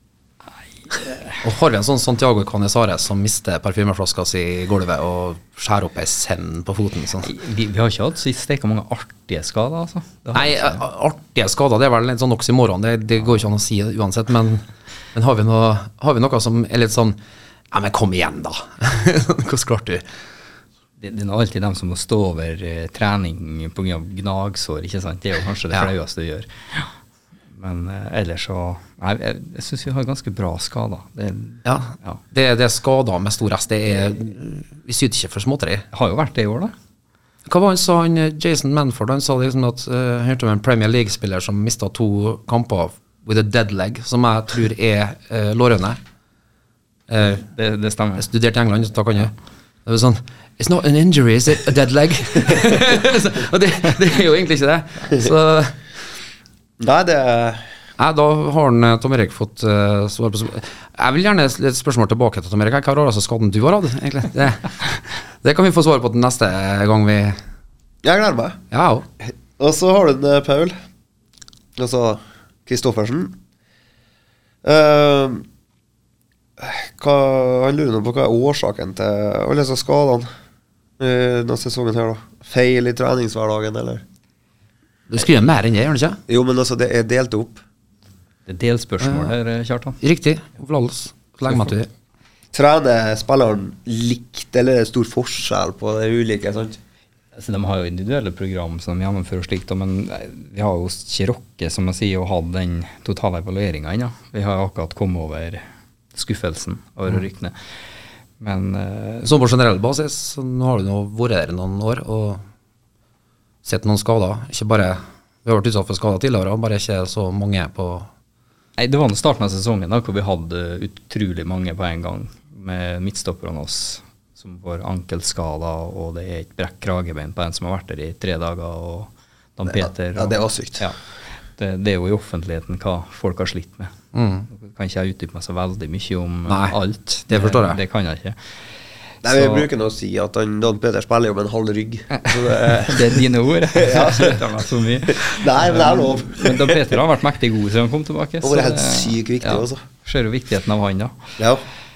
Og har vi en sånn Santiago Canizares som mister parfymeflaska si i gulvet og skjærer opp ei send på foten? Sånn. Vi, vi har ikke hatt så steika mange artige skader, altså. Det har- Nei, a- artige skader, det er vel en sånn oksymoron, det, det går ikke an å si uansett. Men, men har, vi noe, har vi noe som er litt sånn Nei, men kom igjen, da! Hvordan klarte du? Det, det er nå alltid dem som må stå over eh, trening pga. gnagsår, ikke sant. Det er jo kanskje Ja. det flaueste du gjør. Men eh, ellers så Nei, jeg, jeg syns vi har ganske bra skader. Det, Ja, Ja. det, det er skader med stor S. Det er, vi syter ikke for småtteri. har jo vært det i år, da. Hva var han sa, han eh, Jason Manford? Han sa liksom at eh, jeg hørte om en Premier League-spiller som mista to kamper with a dead leg, som jeg tror er uh, lårhøne. Eh, Det, det stemmer. jeg studerte i England, så da kan jeg Det var sånn It's not an injury, is it a dead leg? Så, Og det, det er jo egentlig ikke det. Så Nei, det Nei, da har han, eh, Tom Erik fått eh, svar på sp- Jeg vil gjerne stille et spørsmål tilbake til Tom Erik. Hva er rareste skaden du har hatt, egentlig? Det, det kan vi få svar på til neste gang vi Jeg gleder meg. Ja, jo. Og så har du en eh, Paul. Altså Kristoffersen. Eh, hva, han lurer nå på hva er årsaken til alle disse skadene eh, denne sesongen her, da. Feil i treningshverdagen, eller? Du skriver mer enn det, gjør du ikke? Jo, men altså, det er delt opp. Det er delspørsmål her, eh, Kjartan. Riktig. Overfor alles. Legg meg til. Trener spilleren likt, eller er det stor forskjell på de ulike? sant? Altså, de har jo individuelle program som de gjennomfører slikt, da, men eh, vi har jo ikke rukket, som jeg sier, å ha den totale evalueringa ennå. Vi har akkurat kommet over skuffelsen over ryktene. Men eh, Sånn på generell basis, så nå har du nå vært der noen år og sett noen skader. Ikke bare Vi har vært utsatt for skader tidligere, bare ikke så mange på nei, det var nå starten av sesongen da, hvor vi hadde utrolig mange på en gang, med midtstopperne oss som får ankelskader, og det er et brekk kragebein på en som har vært der i tre dager, og Dan Peter Ja, og- det var sykt. Ja. Det, det er jo i offentligheten hva folk har slitt med. Mm. Kan ikke jeg utdype meg så veldig mye om eh, Nei, alt. det forstår jeg. Det kan jeg ikke. Nei, Vi Så- bruker nå å si at han, Dan Peter spiller jo med en halv rygg. Så det, Det er dine ord. Jeg slutter meg så mye. nei, men det er lov. Men Dan Peter har vært mektig god siden han kom tilbake. Og vært helt sykt viktig, altså. Ser jo viktigheten av han, da. Ja.